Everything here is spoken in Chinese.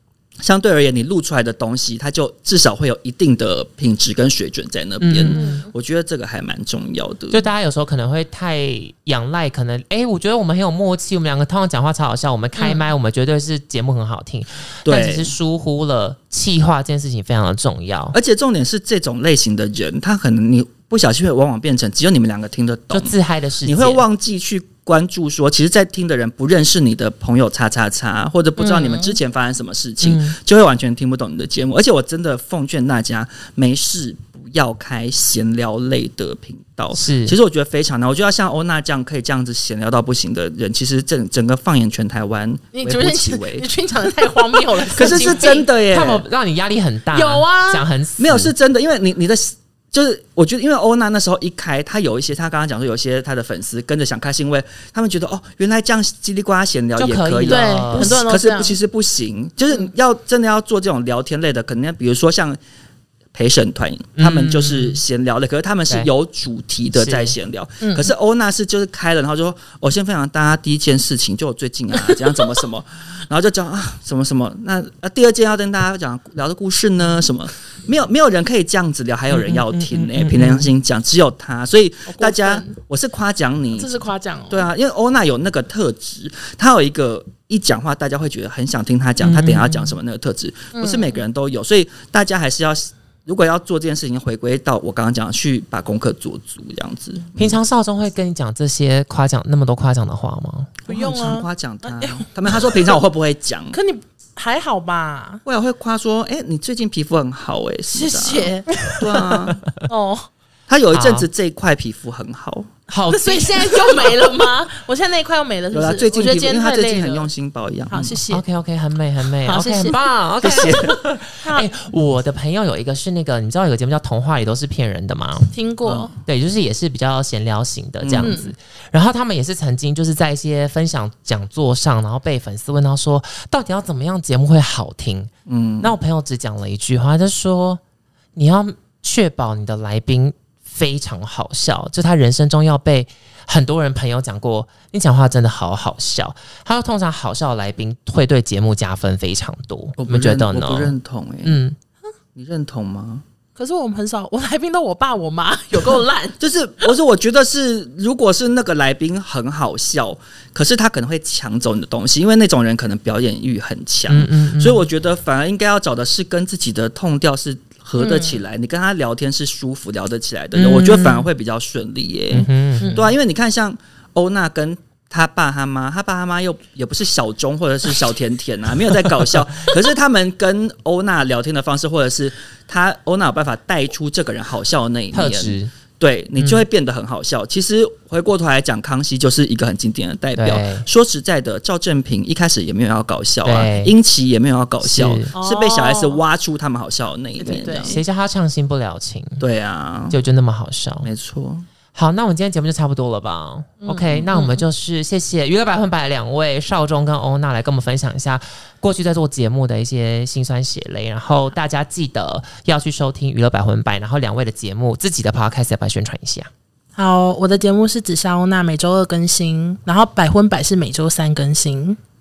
相对而言，你录出来的东西，它就至少会有一定的品质跟水准在那边。嗯我觉得这个还蛮重要的。就大家有时候可能会太仰赖，可能哎、诶我觉得我们很有默契，我们两个通常讲话超好笑，我们开麦，我们绝对是节目很好听，嗯对但其实疏忽了气化这件事情非常的重要，而且重点是，这种类型的人，他可能你不小心会往往变成只有你们两个听得就懂，自嗨的事情，你会忘记去关注说，其实，在听的人不认识你的朋友叉叉叉，或者不知道你们之前发生什么事情，嗯就会完全听不懂你的节目。而且我真的奉劝大家，没事不要开闲聊类的频道。是其实我觉得非常难，我觉得像欧娜这样可以这样子闲聊到不行的人，其实整整个放眼全台湾微你觉乎得其 你微你。去讲的太荒谬 了，可是是真的耶，他们让你压力很大，有啊讲很死没有是真的，因为你你的就是我觉得，因为欧娜那时候一开，她有一些她刚刚讲说，有一些她的粉丝跟着想开，是因为他们觉得哦，原来这样叽里呱啦闲聊就也可以以对了啊。呃很多人都可这是样嗯不。其实不行，就是要真的要做这种聊天类的，可能比如说像陪审团，嗯他们就是闲聊的，可是他们是对有主题的是在闲聊嗯。可是欧娜是就是开了，然后就说：“我先分享大家第一件事情，就我最近 啊，怎样怎么什么，然后就讲啊什么什么。那啊第二件要跟大家讲聊的故事呢，什么没有没有人可以这样子聊，还有人要听嗯嗯嗯诶，嗯嗯凭良心讲，只有他。所以好哦过分大家，我是夸奖你，这是夸奖哦。对啊，因为欧娜有那个特质，她有一个一讲话大家会觉得很想听她嗯讲，她等一下要讲什么那个特质，不是每个人都有，所以大家还是要。如果要做这件事情，回归到我刚刚讲的，去把功课做足这样子。平常少中会跟你讲这些夸奖那么多夸奖的话吗？不用我很常啊，夸奖他，他们他说平常我会不会讲，可你还好吧？我也会夸说，哎、你最近皮肤很好、哎，谢谢。谢对啊，哦。他有一阵子这一块皮肤很好，好所以现在又没了吗？ 我现在那一块又没了，哦是有不啦，是？最近我觉皮肤，得今因为天他太最近累很了。用心嗯保养。好，谢 谢。 OK OK，很美很美好，OK 谢谢很棒，OK 谢。谢。哎，我的朋友有一个是那个，你知道有个节目叫《童话里都是骗人的》吗？听嗯过，对，就是也是比较闲聊型的这样子。然后他们也是曾经就是在一些分享讲座上，然后被粉丝问到说，到底要怎么样节目会好听？嗯，那我朋友只讲了一句话，他就说你要确保你的来宾非常好笑，就他人生中要被。很多人朋友讲过，你讲话真的好好笑。他说，通常好笑的来宾会对节目加分非常多，我你不们觉认，得嗯我不呢？认同、哎、嗯，你认同吗？可是我们很少，我来宾都我爸我妈， 有够烂。就是，我说我觉得是，如果是那个来宾很好笑，可是他可能会抢走你的东西，因为那种人可能表演欲很强，嗯嗯嗯所以我觉得反而应该要找的是跟自己的痛调是合得起来，你跟他聊天是舒服聊得起来的人，嗯我觉得反而会比较顺利耶、嗯嗯对啊，因为你看像欧娜跟。他爸他妈，他爸他妈又也不是小钟或者是小甜甜啊，没有在 搞笑。可是他们跟欧娜聊天的方式，或者是他欧娜有办法带出这个人好笑的那一面，特质对你就会变得很好笑。其实回过头来讲，康熙就是一个很经典的代表对。说实在的，赵正平一开始也没有要搞笑啊对，英奇也没有要搞笑，是是被小 S 挖出他们好笑的那一对面。这对样谁叫他唱心不了情？对啊，就就那么好笑。没错。嗯好，那我们今天节目就差不多了吧、o k 那我们就是谢谢娱乐百分百两位少中跟欧娜来跟我们分享一下过去在做节目的一些辛酸血泪，然后大家记得要去收听娱乐百分百，然后两位的节目自己的 podcast 要不要宣传一下？好，我的节目是紫砂欧娜，每周二更新，然后百分百是每周三更新。